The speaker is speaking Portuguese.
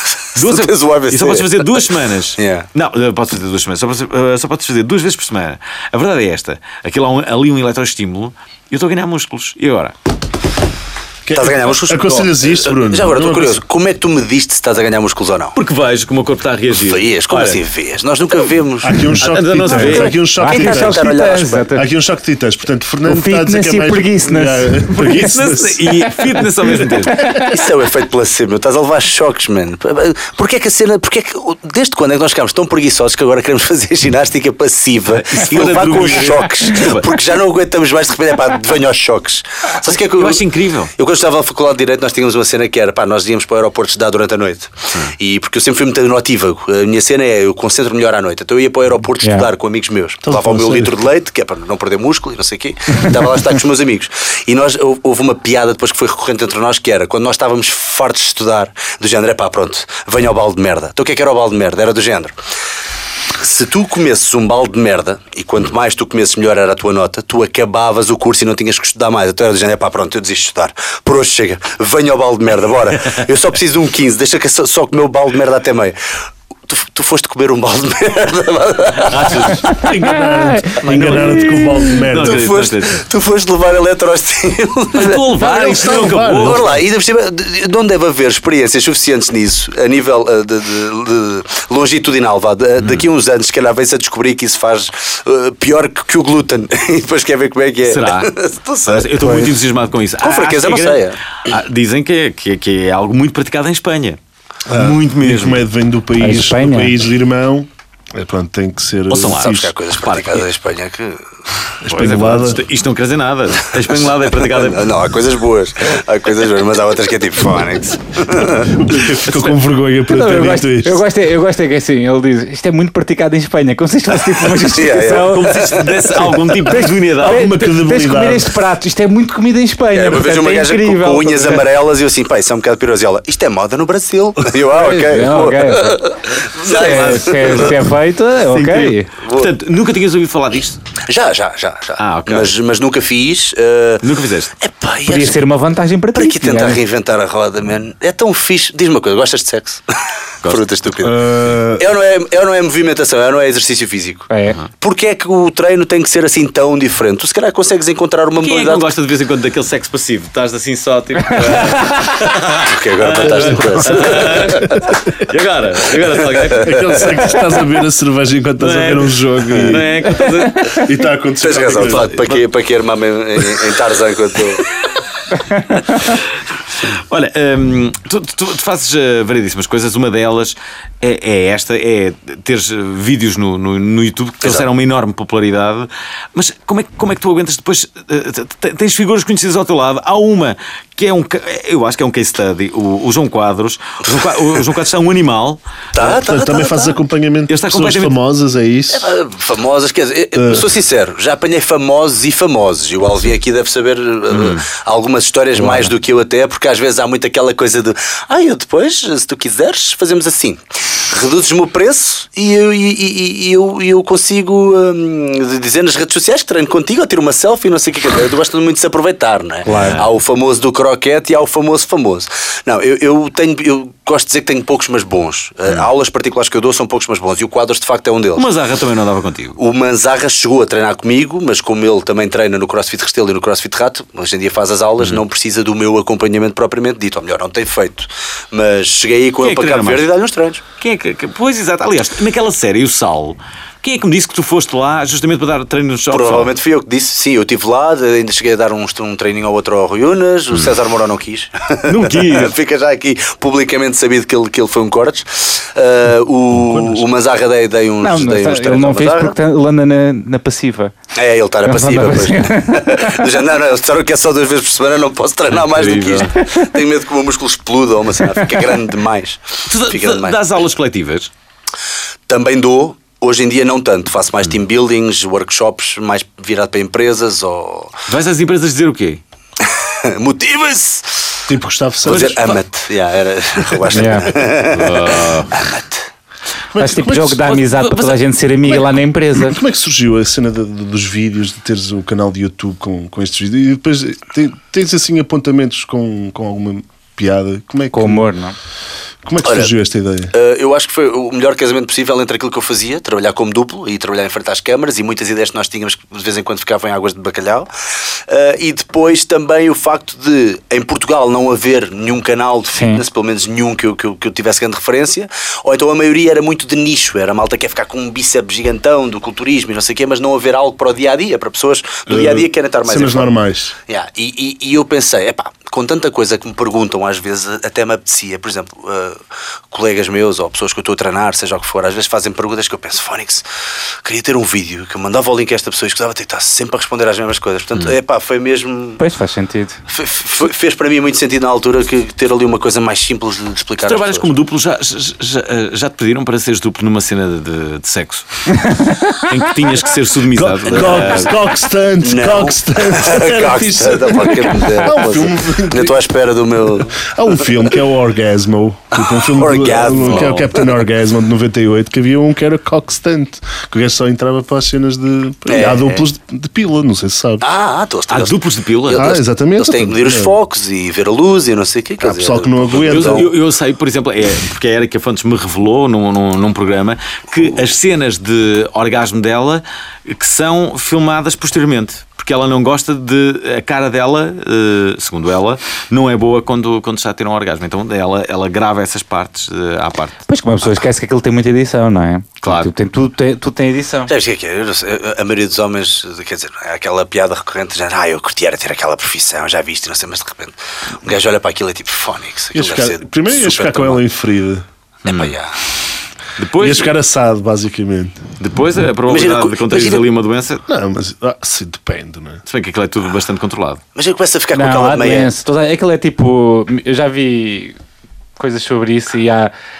tu tens um o AVC. e só podes fazer duas semanas. Yeah. Não, eh, podes fazer duas semanas, só podes, eh, só podes fazer duas vezes por semana. A verdade é esta: aquilo há um- ali um eletroestímulo e eu estou a ganhar músculos. E agora? O Estás a ganhar músculos? Aconselhas isto, Bruno? Já agora, Não estou curioso. aconselho. Como é que tu mediste se estás a ganhar músculos ou não? Porque vejo que o meu corpo está a reagir. Vês? Como Olha, assim vês? Nós nunca vemos. Há aqui um choque de Ainda não se titãs. vê. Há aqui um choque de Quem está titãs. a olhar às Há aqui um choque de titãs. Portanto, Fernando O está a dizer que fitness é e mais... preguiçousness. Yeah, Fitness Preguiçousness. e fitness ao mesmo tempo. Isso é o efeito placebo, meu. estás a levar choques, mano. Porquê é que a cena, porquê é que, desde quando é que nós ficámos tão preguiçosos que agora queremos fazer ginástica passiva e for a levar com os dormir? choques? Desculpa. Porque já não aguentamos mais, de repente, é pá, venho aos choques. Só que é que Eu acho incrível. Eu quando estava na Faculdade de Direito, nós tínhamos uma cena que era, pá, nós íamos para o aeroporto estudar durante a noite. E porque eu sempre fui muito notívago, a minha cena é, eu concentro melhor à noite. Então eu ia para o aeroporto Yeah. estudar com amigos meus. Então, Levava o meu sério? litro de leite, que é para não perder músculo e não sei o quê. Estava lá a estar com os meus amigos. E nós, hou- houve uma piada depois que foi recorrente entre nós, que era quando nós estávamos fartos de estudar, do género, é pá, pronto, venha ao balde de merda. Então o que é que era o balde de merda? Era do género. Se tu comesses um balde de merda, e quanto mais tu comesses, melhor era a tua nota, tu acabavas o curso e não tinhas que estudar mais. Então era do género, é pá, pronto, eu desisto de estudar. Por hoje chega, venha ao balde de merda, bora. Eu só preciso de um 15, deixa que eu só, só comer o balde de merda até meio. Tu, tu foste comer um balde de merda. Enganaram-te. Enganaram-te com o balde de merda. Não, Tu Sim, foste, sim, sim. tu foste levar eletrostímulo. Estou a levar, ele isto está não a levar. acabou. Ora lá, e ainda por cima, de de onde deve haver experiências suficientes nisso, a nível eh, de, de- de longitudinal, vá, de- daqui a uns anos, se calhar vem-se a descobrir que isso faz eh, pior que, que o glúten. E depois quer ver como é que é. Será? não Mas sei. Eu estou muito entusiasmado com isso. Com fraqueza, acho que não é sei, grande. Ah, dizem que é, que, é- que é algo muito praticado em Espanha. Ah, muito E mesmo. como é que vem do A país, do Espanha. país irmão, é, pronto, tem que ser eh, Ouçam lá, fixe. Sabes que há coisas Repara, praticadas em Espanha que. Pois é, Espanholada. isto, isto não quer dizer nada. A espanholada é praticada em Não, não, há coisas boas. Há coisas boas, mas há outras que é tipo fónix. Ficou com vergonha por Não, eu, ter gosto, dito eu, isto. gosto é, eu gosto é que assim, ele diz isto é muito praticado em Espanha, como se isto fosse tipo uma Yeah, yeah. justificação. Como se isto desse algum tipo de unidade. Alguma Te- Tens credibilidade. de comer este prato, isto é muito comida em Espanha. É, uma vez portanto, uma é gaja com, incrível. com unhas amarelas e eu assim, pá, isso é um bocado piroso. E ela, isto é moda no Brasil. E eu, ah, ok. Não, boa. É, ok. Se é- se é- se é feito, ok. Portanto, nunca tinhas ouvido falar disto? Já, já, já, já. Ah, ok. mas, mas nunca fiz. eh, Nunca fizeste? Epá, e Podia acho- ser uma vantagem para ti. Para que tentar né? não é? reinventar a roda, man? É tão fixe. Diz-me uma coisa, gostas de sexo? Pergunta estúpida. Eh, Ah, Eu não, é, eu não é movimentação, eu não é exercício físico. É. Porquê é que o treino tem que ser assim tão diferente? Tu se calhar consegues encontrar Quem é uma que modalidade. não gosta de vez em quando daquele sexo passivo? Estás assim só, tipo. Porque Ah, agora para estás de coisa. e agora? E agora se alguém. Aquele sangue que estás a ver a cerveja enquanto estás a ver um jogo e- Não é? Quando estás a- e está a acontecer. ah, Tens razão, de qualquer facto, para que, para que armar-me em, em, em Tarzan quando eu- Olha, hum, tu, tu- tu fazes eh, variedíssimas coisas. Uma delas é, é esta: é teres eh, vídeos no, no, no YouTube que trouxeram uma enorme popularidade. Mas como é, que- como é que tu aguentas depois? eh, te- te- tens figuras conhecidas ao teu lado. Há uma que é um. ca- Eu acho que é um case study. O, o João Quadros. O João, Qua- o João Quadros está um animal. Tá, tá, Portanto, também fazes acompanhamento de Ele está pessoas completamente- famosas, é isso? Ah, Famosas, quer dizer, eu- eu sou sincero, já apanhei famosos e famosos. E o Alvi aqui deve saber uh, algumas histórias mais do que eu, até, porque às vezes há muito aquela coisa de ah, eu depois, se tu quiseres, fazemos assim. Reduzes-me o preço e eu, e- e- e eu, e eu consigo hum, dizer nas redes sociais que treino contigo ou tiro uma selfie e não sei o que é. Eu gosto muito de se aproveitar, não é? Claro. Há o famoso do croquete e há o famoso famoso. Não, eu, eu tenho, eu gosto de dizer que tenho poucos, mas bons. Uh, Aulas particulares que eu dou são poucos, mas bons. E o quadros, de facto, é um deles. O Mazarra também não andava contigo. O Manzarra chegou a treinar comigo, mas como ele também treina no CrossFit Restelo e no CrossFit Rato, hoje em dia faz as Uhum. aulas, não precisa do meu acompanhamento propriamente dito, ou melhor, não tem feito. Mas cheguei aí com Quem é ele que para Cabo treina Verde e dá-lhe uns treinos. Então, Quem é que, que- pois, exato. Aliás, naquela série, o Sal, quem é que me disse que tu foste lá justamente para dar treinos ao pessoal? Provavelmente fui eu que disse, sim, eu estive lá, de- ainda cheguei a dar uns- um treininho ao outro ao Rui Unas, Hum. o César Mourão não quis. Não quis. Fica já aqui publicamente sabido que ele, que ele foi um cortes. Ah, o, o Manzarra dei, dei uns, Um Não, dei uns mas ele treinos não ao fez Manzarra. porque ele anda na, na passiva. É, ele estar a Ele passiva. anda Pois. passiva. Do género, não, não, eles disseram que é só duas vezes por semana, não posso treinar mais do que Incrível. isto. Tenho medo que o meu músculo exploda ou uma cena, fica grande demais. Tu, da- Fica da- grande demais. das aulas coletivas? Também dou, hoje em dia não tanto, faço mais team buildings, workshops, mais virado para empresas ou. Vais às empresas dizer o quê? Motiva-se! Tipo Gustavo Vou Santos. dizer ama-te. Yeah, era... eu acho que- Yeah. Ama-te. Faz tipo mas- é jogo da mas- amizade para mas- toda a gente ser amiga lá na empresa. Como é que surgiu a cena de- de- dos vídeos, de teres o canal de YouTube com, com estes vídeos? E depois te- tens assim apontamentos com, com alguma piada? Como é que, Com humor, não? Como é que Olha, surgiu esta ideia? Uh, eu acho que foi o melhor casamento possível entre aquilo que eu fazia, trabalhar como duplo e trabalhar em frente às câmaras e muitas ideias que nós tínhamos que de vez em quando ficavam em águas de bacalhau. Ah, e depois também o facto de, em Portugal, não haver nenhum canal de fitness, pelo menos nenhum que eu, que, eu, que eu tivesse grande referência, ou então a maioria era muito de nicho, era a malta que quer ficar com um bíceps gigantão do culturismo e não sei o quê, mas não haver algo para o dia a dia, para pessoas do dia a dia que querem estar mais em Eh, Cenas forma. normais. Yeah, E, e, e eu pensei, epá, com tanta coisa que me perguntam, às vezes até me apetecia, por exemplo, eh, colegas meus ou pessoas que eu estou a treinar, seja o que for, às vezes fazem perguntas que eu penso, Fónix, queria ter um vídeo que eu mandava o link a esta pessoa e escutava ter que estar sempre a responder às mesmas coisas. Portanto, Hum. epá, foi mesmo. Pois faz sentido. fe- fe- Fez para mim muito sentido na altura que ter ali uma coisa mais simples de explicar. às Trabalhas como pessoas. duplo, já, já, já- eh, já te pediram para seres duplo numa cena de, de sexo em que tinhas que ser sodomizado. Cox, Cox Stunt, Não. Cox Stunt. Era Cox, fixe. tá, pá, quer me der, Há um pois é. filme. Ainda estou à espera do meu. Há um filme que é o Orgasmo, tipo um filme Orgasmo. Do, que é o Captain Orgasmo de 98, que havia um que era Cox Stunt, que o gajo só entrava para as cenas de. É, há duplos de, de pila, não sei se sabes. Ah, ah, tô, Há duplos de pílula? Ah, exatamente. Eles têm que medir os É. focos e ver a luz e não sei o quê. quer Há dizer, pessoal que não aguenta. Eu, então- eu- eu sei, por exemplo, é, porque a Erika Fontes me revelou num, num, num programa que as cenas de orgasmo dela que são filmadas posteriormente, porque ela não gosta de. A cara dela, eh, segundo ela, não é boa quando, quando está a ter um orgasmo. Então ela, ela grava essas partes eh, à parte. Pois que uma pessoa esquece que aquilo tem muita edição, não é? Claro. Tipo, Tem, tudo, tem, tudo tem edição. Sabes o que é que é? Eu não sei, a- A maioria dos homens, quer dizer, há aquela piada recorrente, já, ah, eu curtia era ter aquela profissão, já viste, não sei, mas de repente um gajo olha para aquilo e é tipo fónix. Ias ficar- primeiro ias ficar com ela em ferida. É pá, já. Depois, Ias ficar assado, basicamente. depois a probabilidade Imagina, de contrair imagina- ali uma doença. Não, mas ah, se depende, não é? Se bem que aquilo é tudo bastante controlado. Mas eu começo a ficar com Não, aquela há meia. doença. Toda- Aquilo é tipo. Eu já vi coisas sobre isso e há,